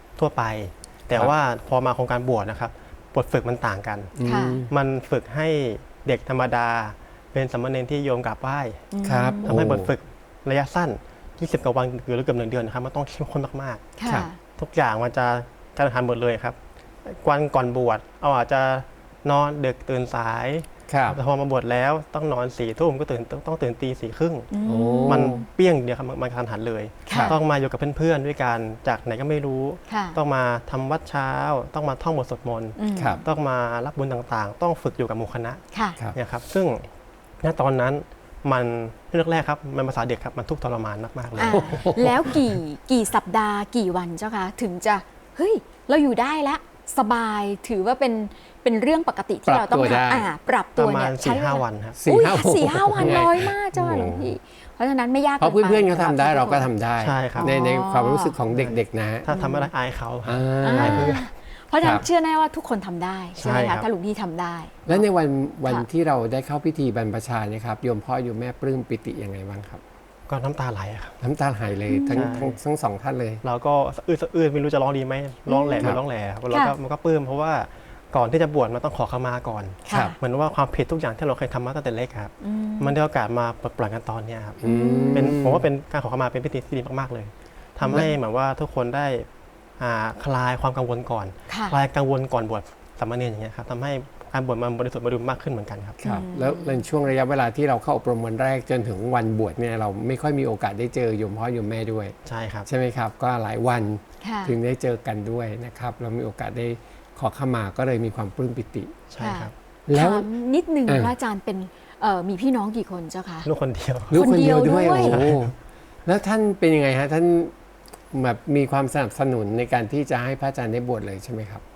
ทั่วไป แต่ครับว่าพอมาโครงการบวชนะครับบทฝึกมันต่างกันค่ะอืมมันฝึกให้เด็กธรรมดา เป็นสามเณรที่โยมกราบไหว้ครับทำให้โอ้บทฝึกระยะสั้น 20 กว่าวันหรือเกือบหนึ่งเดือนนะครับมันต้องเข้มข้นมากค่ะครับๆทุกอย่างมันจะการแข่งขันหมดเลยครับวันก่อนบวชเอาอาจจะนอนดึกตื่นสาย ครับแต่พอมาบวชแล้วต้องนอนสี่ทุ่มก็ตื่นต้องต้องตื่นตีสี่ครึ่งอืมโอ้ มันเปี้ยงเดียวครับมันมันกระทันหันเลยค่ะต้องมาอยู่กับเพื่อนๆด้วยกันจากไหนก็ไม่รู้ ค่ะต้องมาทำวัดเช้า ต้องมาท่องบทสวดมนต์อืมครับ ต้องมารับบุญต่างๆ ต้องฝึกอยู่กับหมู่คณะค่ะ ครับ เนี่ยครับซึ่งณตอนนั้นมันเรื่องแรกครับมันภาษาเด็กครับมันทุกข์ทรมานมากๆเลย อ่าแล้วกี่กี่สัปดาห์กี่วันเจ้าคะ ถึงจะ เฮ้ย เราอยู่ได้ละ สบายถือว่าเป็นเป็นเรื่องปกติที่ปรัเราบต้องตัวได้ ทำอ่าปรับปตัวระมาเนี่ณยสี่ใช้ห้าเวลวันครับ สี่อุ้ยห้าสี่ห้าวันโอ้โหน้อยมากเจ้าค่ะโอ้หลโหวงพี่เพราะฉะนั้นไม่ยากเพราะกิไปเพื่อนๆเขาทำได้สำหเราก็ทุทำได้ใช่ครับ ในในอ๋อความรู้สึกของเด็กๆนะฮะถ้าทำไม่ได้อายเขาอ่า อ่าได้เพื่อนเพราะฉะนั้คนรับ เชื่อแน่ว่าทุกคนทำได้ใช่ไหมใช่ครัคะบ ถ้าหลวงพี่ทำได้ และในวันวันค่ะ ที่เราได้เข้าพิธีบรรพชาเนี่ยครับโยมพ่อโยมแม่ปลื้มปิติยังไงบ้างครับ ก็น้ำตาไหลอะครับ น้ำตาไหลเลยทั้งใช่ ทั้งทั้งสองท่านเลย เราก็สะอื้นสะอื้นไม่รู้จะร้องดีไหมร้องแหล่ครัไม่บ ร้องแหล่ครับเราก็มันก็ปลื้มเพราะว่าก่อนที่จะบวชมันต้องขอขมาก่อน ค่ะ เหมือนว่าความผิดทุกอย่างที่เราเคยทำมาตั้งแต่เล็กครับ อืม มันได้โอกาสมาปลดปล่อยกันตอนเนี้ยครับ อืม เป็นผมว่าเป็นการขอขมาเป็นพิธีที่ดีมาก ๆ เลยทำให้เหมือนว่าทุกคนได้อ่าคลายความกังวลก่อน ค่ะ คลายกังวลก่อนบวชสามเณรอย่างเงี้ยครับทำให้ การบวชมันบริสุทธิ์บริบูรณ์มากขึ้นเหมือนกันครับ ครับอืมแล้วในช่วงระยะเวลาที่เราเข้าอบรมวันแรกจนถึงวันบวชเนี่ยเราไม่ค่อยมีโอกาสได้เจอโยมพ่อโยมแม่ด้วย ใช่ครับ ใช่ไหมครับ ก็หลายวันค่ะ ถึงได้เจอกันด้วยนะครับ เรามีโอกาสได้ขอขมาก็เลยมีความปลื้มปิติ ใช่ครับแล้ว ถามนิดนึงเออ พระอาจารย์เป็นเอ่อมีพี่น้องกี่คนเจ้าคะ ลูกคนเดียว ลูกคนเดียวคนเดียวด้วยด้วย โอ้โหแล้วท่านเป็นยังไงฮะท่านแบบมีความสนับสนุนในการที่จะให้พระอาจารย์ได้บวชเลยใช่ไหมครับ